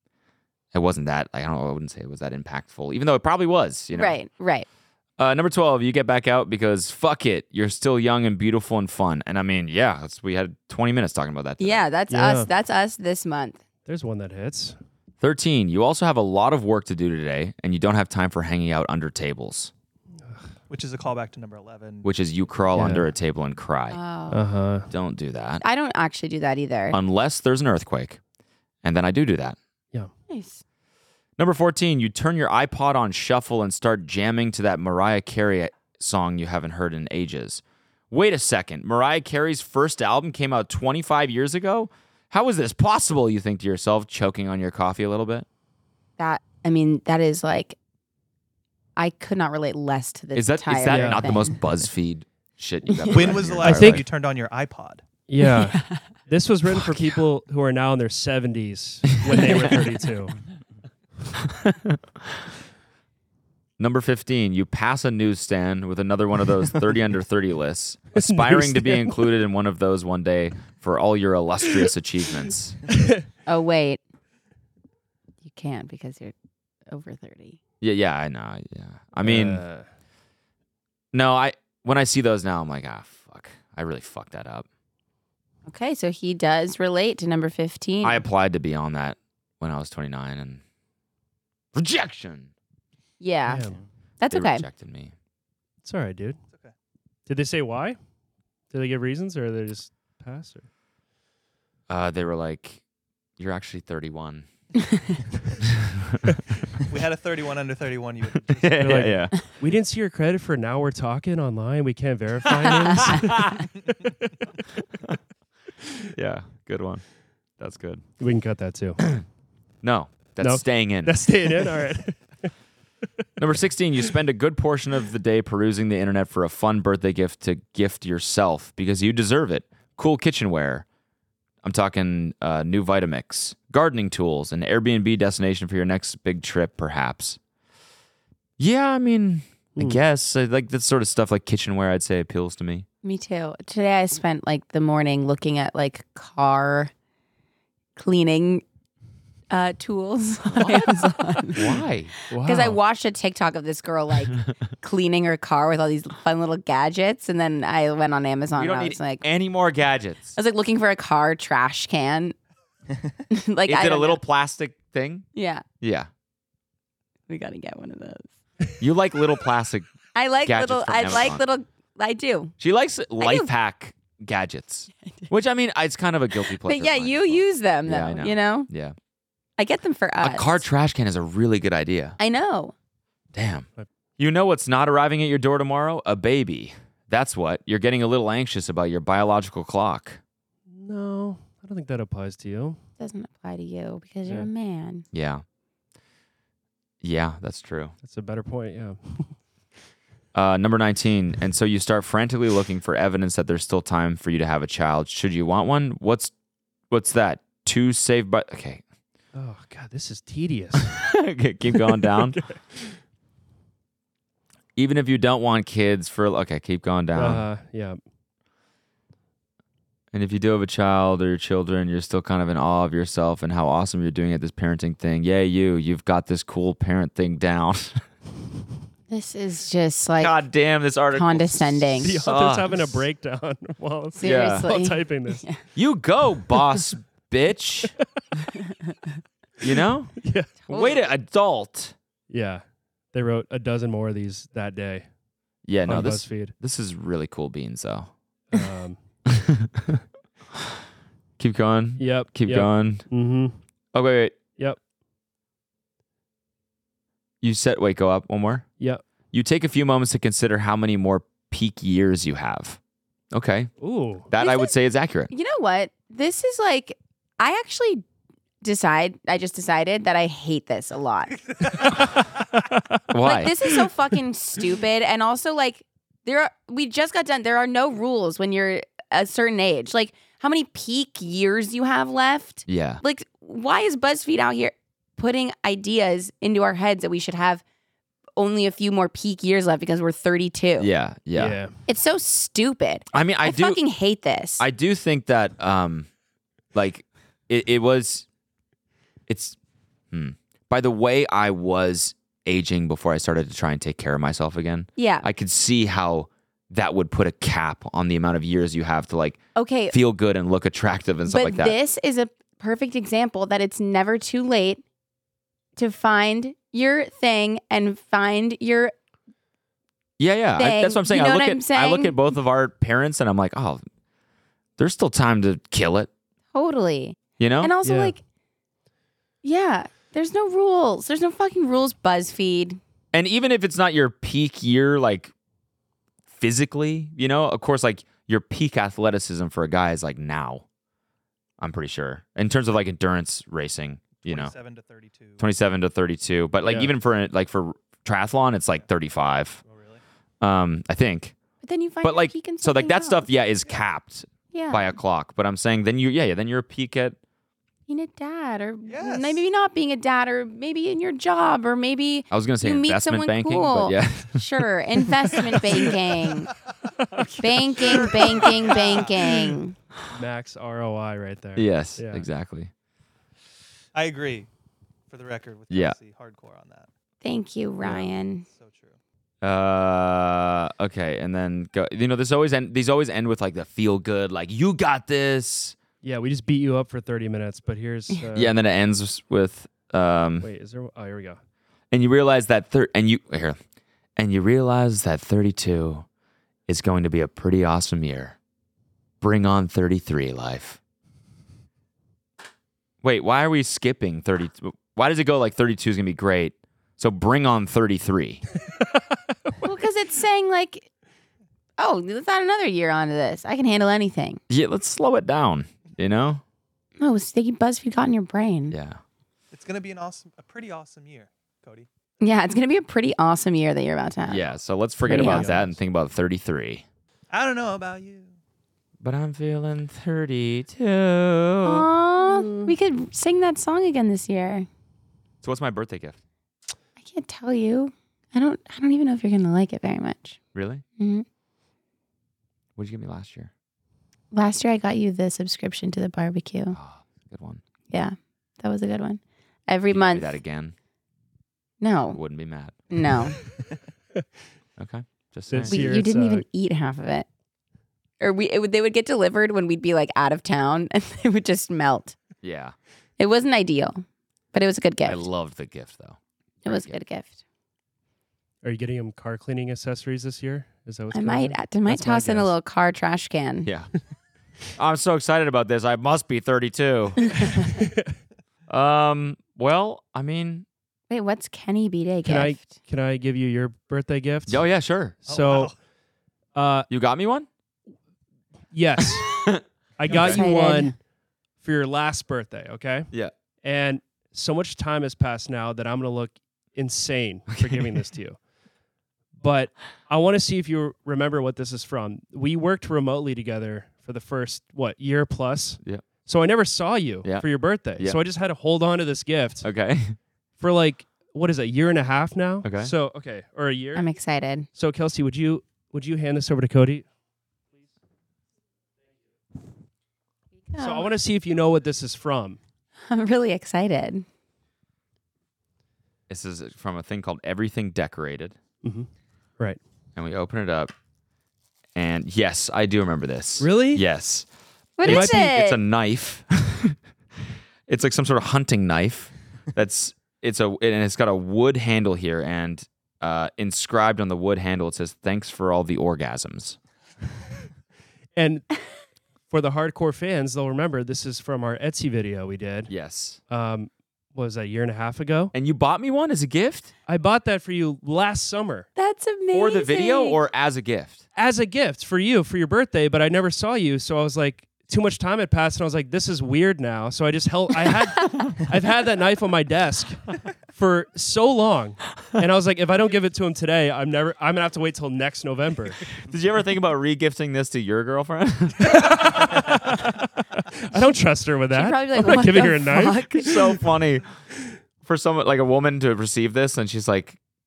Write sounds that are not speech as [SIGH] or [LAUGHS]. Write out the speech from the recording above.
it wasn't that. I don't. I wouldn't say it was that impactful, even though it probably was. You know, Right. Right. Uh, number 12, you get back out because fuck it. You're still young and beautiful and fun. And I mean, yeah, that's, we had 20 minutes talking about that. today. Yeah. That's Yeah. us. That's us this month. There's one that hits. 13, you also have a lot of work to do today and you don't have time for hanging out under tables, which is a callback to number eleven. which is you crawl Yeah. under a table and cry. Oh. Uh huh. don't do that I don't actually do that either. unless there's an earthquake. And then I do do that. Nice. Number 14, you turn your iPod on shuffle and start jamming to that Mariah Carey song you haven't heard in ages. Wait a second. Mariah Carey's first album came out 25 years ago? How is this possible? You think to yourself, choking on your coffee a little bit. That I mean, that is like I could not relate less to this. is that is entire that Yeah. not the thing. [LAUGHS] most BuzzFeed shit you've ever [LAUGHS] When heard was in the your last entire time you life? turned on your iPod? [LAUGHS] Yeah. This was written for people who are now in their 70s when [LAUGHS] they were 32. Number 15, you pass a newsstand with another one of those 30 under 30 lists, aspiring to be Newsstand. included in one of those one day for all your illustrious achievements. Oh wait. You can't because you're over thirty. Yeah, yeah, I know. Yeah. I mean, Uh, No, I when I see those now, I'm like, ah, fuck, I really fucked that up. Okay, so he does relate to number fifteen. I applied to be on that when I was 29, and rejection. yeah, damn. that's they okay. Rejected me. It's all right, dude. It's okay. Did they say why? Did they give reasons or they just pass? Or? Uh, they were like, "You're actually 31." We had a thirty-one under thirty-one. You [LAUGHS] would yeah, like- [LAUGHS] yeah, yeah. We didn't see your credit for now we're talking online. We can't verify [LAUGHS] names. yeah, good one. That's good. we can cut that too. No, that's No. staying in. [LAUGHS] That's staying in. All right. Number 16, you spend a good portion of the day perusing the internet for a fun birthday gift to gift yourself because you deserve it. Cool kitchenware. I'm talking uh, new Vitamix, gardening tools, an Airbnb destination for your next big trip, perhaps. Yeah, I mean, Hmm. I guess I like that sort of stuff, like kitchenware, I'd say appeals to me. Me too. Today I spent like the morning looking at like car cleaning uh, tools [LAUGHS] on [LAUGHS] Amazon. Why? Because [LAUGHS] I watched a TikTok of this girl like cleaning her car with all these fun little gadgets, and then I went on Amazon We and don't I need was like, I any more gadgets. was like looking for a car trash can. [LAUGHS] like Is I it a don't little know. plastic thing? Yeah, Yeah. we gotta get one of those. You like little plastic. I like Gadget little. from I Amazon. like little. I do. She likes life do. hack [LAUGHS] gadgets, which I mean, it's kind of a guilty pleasure. but yeah, of mine you as well. use them though. Yeah, I know. You know, Yeah, I get them for us. a car trash can is a really good idea. I know. Damn. I- You know what's not arriving at your door tomorrow? A baby. That's what. You're getting a little anxious about your biological clock. [LAUGHS] No, I don't think that applies to you. doesn't apply to you because you're Yeah. a man. Yeah. Yeah, that's true. That's a better point. [LAUGHS] Yeah. Uh, number 19. And so you start frantically looking for evidence that there's still time for you to have a child. Should you want one? What's what's that? Two saved by Okay. Oh God, this [LAUGHS] is tedious. Okay, keep going down. Even if you don't want kids for okay, keep going down. Uh, yeah. And if you do have a child or your children, you're still kind of in awe of yourself and how awesome you're doing at this parenting thing. Yay, you, you've got this cool parent thing down. [LAUGHS] This is just like God damn, this article. condescending. [LAUGHS] The Sucks. author's having a breakdown [LAUGHS] while, [LAUGHS] yeah. seriously. [LAUGHS] while typing this. You go, boss, bitch. you know? [LAUGHS] Yeah. Wait, a adult. Yeah. They wrote a dozen more of these that day Yeah, no, on this BuzzFeed. this is really cool beans though. [LAUGHS] Um, Keep going. yep. Keep yep. going. Mm-hmm. Oh wait, wait. Yep. You said wait, go up one more. Yep. You take a few moments to consider how many more peak years you have. Okay. [LAUGHS] Ooh. That This I would is- say is accurate. You know what? This is like I actually decide I just decided that I hate this a lot. Why? Like this [LAUGHS] is so fucking stupid and also like there are, we just got done there are no rules when you're a certain age. Like how many peak years you have left? yeah. Like why is BuzzFeed out here putting ideas into our heads that we should have only a few more peak years left because we're 32. yeah, yeah. It's so stupid. I mean, I, I, do. fucking hate this. I do think that um like it, it was it's hmm. by the way I was aging before I started to try and take care of myself again, yeah. I could see how that would put a cap on the amount of years you have to like okay. feel good and look attractive and stuff but like that. this is a perfect example that it's never too late to find your thing and find your yeah, yeah. I, that's what I'm thing. saying. You know I look what at I'm I look saying? at both of our parents and I'm like, "Oh, there's still time to kill it." totally. You know? And also Yeah. like yeah, there's no rules. There's no fucking rules BuzzFeed. and even if it's not your peak year like physically you know of course like your peak athleticism for a guy is like now i'm pretty sure in terms of like endurance racing you know seven to thirty-two. 27 to 32 but like Yeah. even for like for triathlon it's like 35 Oh, really? um i think But then you find but your like peak in so like something that stuff else. yeah is capped yeah. by a clock but i'm saying then you yeah, yeah then you're a peak at being a dad or Yes. maybe not being a dad or maybe in your job or maybe i was gonna say You meet investment someone banking but cool. yeah [LAUGHS] sure investment banking banking [LAUGHS] banking banking Max ROI right there. yes Yeah. exactly I agree. For the record, with Yeah. Kelsey, hardcore on that. thank you ryan So true. Uh, okay, and then go. You know, this always end. These always end with like the feel good, like you got this. Yeah, we just beat you up for 30 minutes, [LAUGHS] but here's. Uh, yeah, and then it ends with um, Wait, is there. Oh, here we go. and you realize that thir- and you here, and you realize that thirty two is going to be a pretty awesome year. Bring on thirty three, life. Wait, why are we skipping thirty? Why does it go like thirty two is gonna be great? So bring on thirty [LAUGHS] three. well because it's saying like oh let's add another year onto this i can handle anything yeah, let's slow it down. You know? oh sticky buzzfeed got in your brain yeah. Yeah. It's gonna be an awesome, a pretty awesome year, Cody. it's gonna be a pretty awesome year that you're about to have Yeah, so let's forget Pretty about awesome. that and think about 33. I don't know about you. But I'm feeling 32. Aw, we could sing that song again this year So what's my birthday gift? i can't tell you i don't i don't even know if you're gonna like it very much Really? hmm What did you give me last year? Last year, I got you the subscription to the barbecue. Oh, good one. Yeah, that was a good one. Every You could do month. that again. I No, wouldn't be mad. [LAUGHS] no. Okay. Just This We, saying. year- you it's, didn't uh, even eat half of it. Or we, it, would- they would get delivered when we'd be like out of town, [LAUGHS] and they would just melt. Yeah. It wasn't ideal, but it was a good gift. I loved the gift though. it was a good gift. Are you getting him car cleaning accessories this year? Is that what's I going might, on? I might That's my toss in a guess. little car trash can. Yeah. [LAUGHS] I'm so excited about this. I must be 32. [LAUGHS] [LAUGHS] um, well, I mean, Wait, what's Kenny B Day [LAUGHS] Can I- gift? Can I give you your birthday gift? oh yeah, sure. Oh, So, wow. uh, You got me one? [LAUGHS] yes, I got you Excited. one for your last birthday. Okay. Yeah. And so much time has passed now that I'm going to look insane for giving this [LAUGHS] to you. But I want to see if you remember what this is from. We worked remotely together for the first, what, year plus? Yeah. So I never saw you Yeah. for your birthday. Yeah. So I just had to hold on to this gift Okay. [LAUGHS] for like, what is it, a year and a half now? Okay. So, okay, or a year. I'm excited. so, Kelsey, would you would you hand this over to Cody? Oh. So I want to see if you know what this is from. [LAUGHS] I'm really excited. This is from a thing called Everything Decorated. Right. and we open it up. And yes, I do remember this. Really? Yes. What It is might be- it? It's a knife. [LAUGHS] it's like some sort of hunting knife. That's it's a and it's got a wood handle here and uh, inscribed on the wood handle it says thanks for all the orgasms. And for the hardcore fans, they'll remember this is from our Etsy video we did. Yes. Um, what was that a year and a half ago? And you bought me one as a gift? I bought that for you last summer That's amazing. For the video or as a gift? as a gift for you for your birthday, but I never saw you, so I was like, too much time had passed, and I was like, this is weird now. So I just held. [LAUGHS] I had, I've had that knife on my desk for so long, and I was like, if I don't give it to him today, I'm never. I'm gonna have to wait till next November. Did you ever think about regifting this to your [LAUGHS] girlfriend? I don't trust her with that. probably be like, I'm not "What giving [LAUGHS] the her a knife. so funny for someone like a woman to receive this and she's like